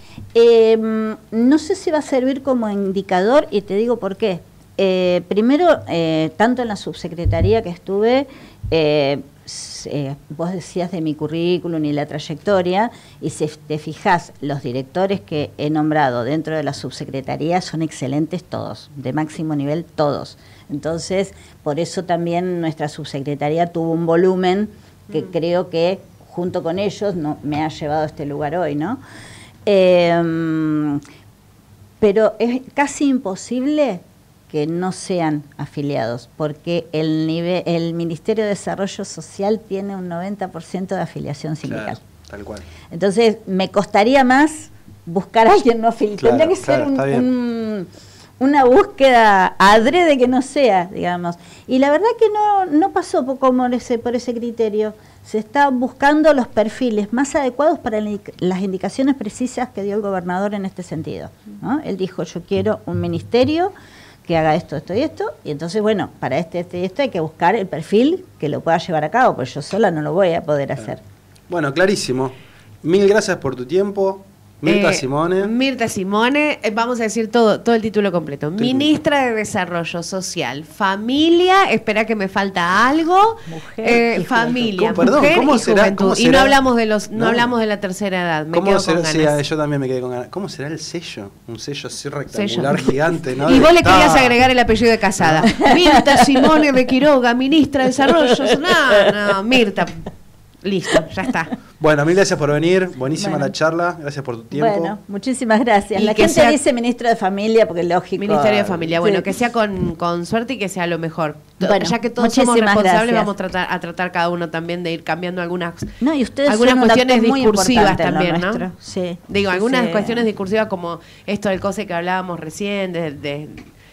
eh, no sé si va a servir como indicador y te digo por qué. Eh, primero, eh, tanto en la subsecretaría que estuve, eh, vos decías de mi currículum y la trayectoria, y si te fijas, los directores que he nombrado dentro de la subsecretaría son excelentes todos, de máximo nivel todos. Entonces, por eso también nuestra subsecretaría tuvo un volumen que creo que junto con ellos no, me ha llevado a este lugar hoy, ¿no? Eh, pero es casi imposible que no sean afiliados, porque el, nivel, el Ministerio de Desarrollo Social tiene un 90% de afiliación sindical. Claro, tal cual. Entonces, me costaría más buscar a alguien no afiliado. Claro, Tendría que ser un- un- una búsqueda adrede que no sea, digamos. Y la verdad que no, no pasó por, como ese, por ese criterio. Se está buscando los perfiles más adecuados para las indicaciones precisas que dio el gobernador en este sentido. ¿no? Él dijo, yo quiero un ministerio que haga esto, esto y esto, y entonces, bueno, para este, este y esto hay que buscar el perfil que lo pueda llevar a cabo, porque yo sola no lo voy a poder hacer. Bueno, clarísimo. Mil gracias por tu tiempo. Mirta Eh, Simone. Mirta Simone, eh, vamos a decir todo, todo el título completo. Ministra de Desarrollo Social, familia, espera que me falta algo. Mujer eh, y familia, ¿Cómo- perdón, mujer cómo y será- juventud. cómo Y no hablamos de los, no, No. hablamos de la tercera edad. Me ¿Cómo quedo será? con sí, ganas. yo también me quedé con ganas. ¿Cómo será el sello? Un sello así Sello. rectangular gigante, ¿no? Y vos le querías agregar el apellido de casada. Mirta Simone de Quiroga, ministra de Desarrollo. No, no, Mirta. Listo, ya está. Bueno, mil gracias por venir. Buenísima Bueno. la charla. Gracias por tu tiempo. Bueno, muchísimas gracias. Y La que gente sea- dice ministro de familia porque lógico. Ministerio de Familia. Bueno, Sí. que sea con, con suerte y que sea lo mejor. Bueno, ya que todos somos responsables, gracias. vamos a tratar, a tratar cada uno también de ir cambiando algunas, No, y ustedes algunas cuestiones discursivas también, ¿no? Sí. Digo, algunas sí. cuestiones discursivas como esto del cose que hablábamos recién, de, de-